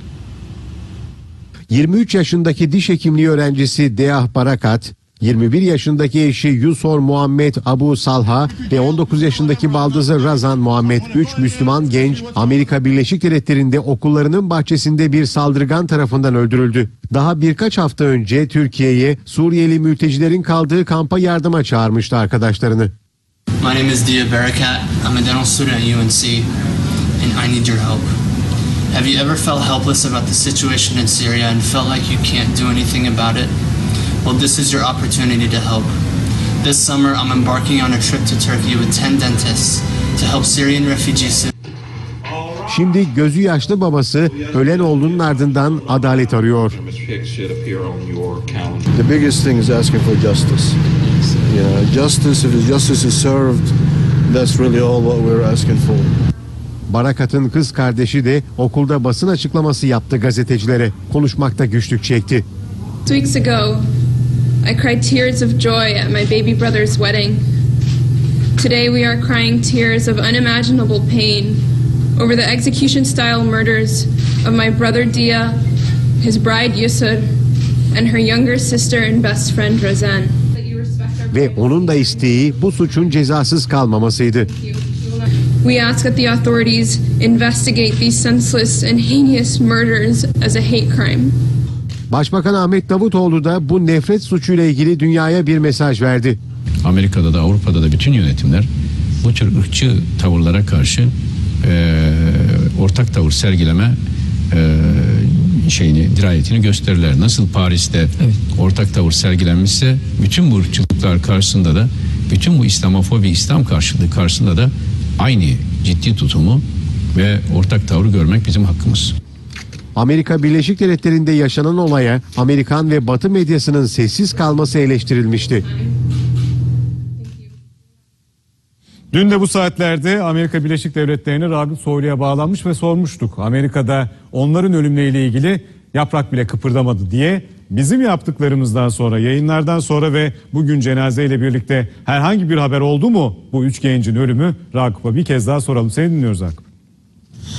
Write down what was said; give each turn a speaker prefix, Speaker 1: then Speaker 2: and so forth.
Speaker 1: 23 yaşındaki diş hekimliği öğrencisi Deah Barakat, 21 yaşındaki eşi Yusor Muhammed Abu Salha ve 19 yaşındaki baldızı Razan Muhammed 3 Müslüman genç Amerika Birleşik Devletleri'nde okullarının bahçesinde bir saldırgan tarafından öldürüldü. Daha birkaç hafta önce Türkiye'ye Suriyeli mültecilerin kaldığı kampa yardıma çağırmıştı arkadaşlarını.
Speaker 2: My name is Dia Barakat. I'm a dental student at UNC, and I need your help. Have you ever felt helpless about the situation in Syria and felt like you can't do anything about it? Well, this is your opportunity to help. This summer, I'm embarking on a trip to Turkey with 10 dentists to help Syrian refugees.
Speaker 1: Şimdi gözü yaşlı babası ölen oğlunun ardından adalet arıyor.
Speaker 3: Ms. Hicks should appear on your calendar.
Speaker 4: The biggest thing is asking for justice. Yeah, justice, if justice is served, that's really all what we're asking for.
Speaker 1: Barakat'ın kız kardeşi de okulda basın açıklaması yaptı gazetecilere. Konuşmakta güçlük çekti.
Speaker 5: Weeks ago, I cried tears of joy at my baby brother's wedding. Today, we are crying tears of unimaginable pain over the execution style murders of my brother Dia, his bride Yusur, and her younger sister and best friend Razan.
Speaker 1: Ve onun da isteği bu suçun cezasız kalmamasıydı.
Speaker 5: We ask that the authorities investigate these senseless and heinous murders as a hate crime.
Speaker 1: Başbakan Ahmet Davutoğlu da bu nefret suçuyla ilgili dünyaya bir mesaj verdi.
Speaker 6: Amerika'da da Avrupa'da da bütün yönetimler bu tür ırkçı tavırlara karşı e, ortak tavır sergileme e, şeyini dirayetini gösterirler. Nasıl Paris'te ortak tavır sergilenmişse bütün bu ırkçılıklar karşısında da bütün bu İslamofobi İslam karşılığı karşısında da aynı ciddi tutumu ve ortak tavrı görmek bizim hakkımız.
Speaker 1: Amerika Birleşik Devletleri'nde yaşanan olaya Amerikan ve Batı medyasının sessiz kalması eleştirilmişti.
Speaker 7: Dün de bu saatlerde Amerika Birleşik Devletleri'ne Ragıp Soylu'ya bağlanmış ve sormuştuk. Amerika'da onların ölümleriyle ilgili yaprak bile kıpırdamadı diye bizim yaptıklarımızdan sonra yayınlardan sonra ve bugün cenazeyle birlikte herhangi bir haber oldu mu bu üç gencin ölümü Ragıp'a bir kez daha soralım. Seni dinliyoruz Ragıp.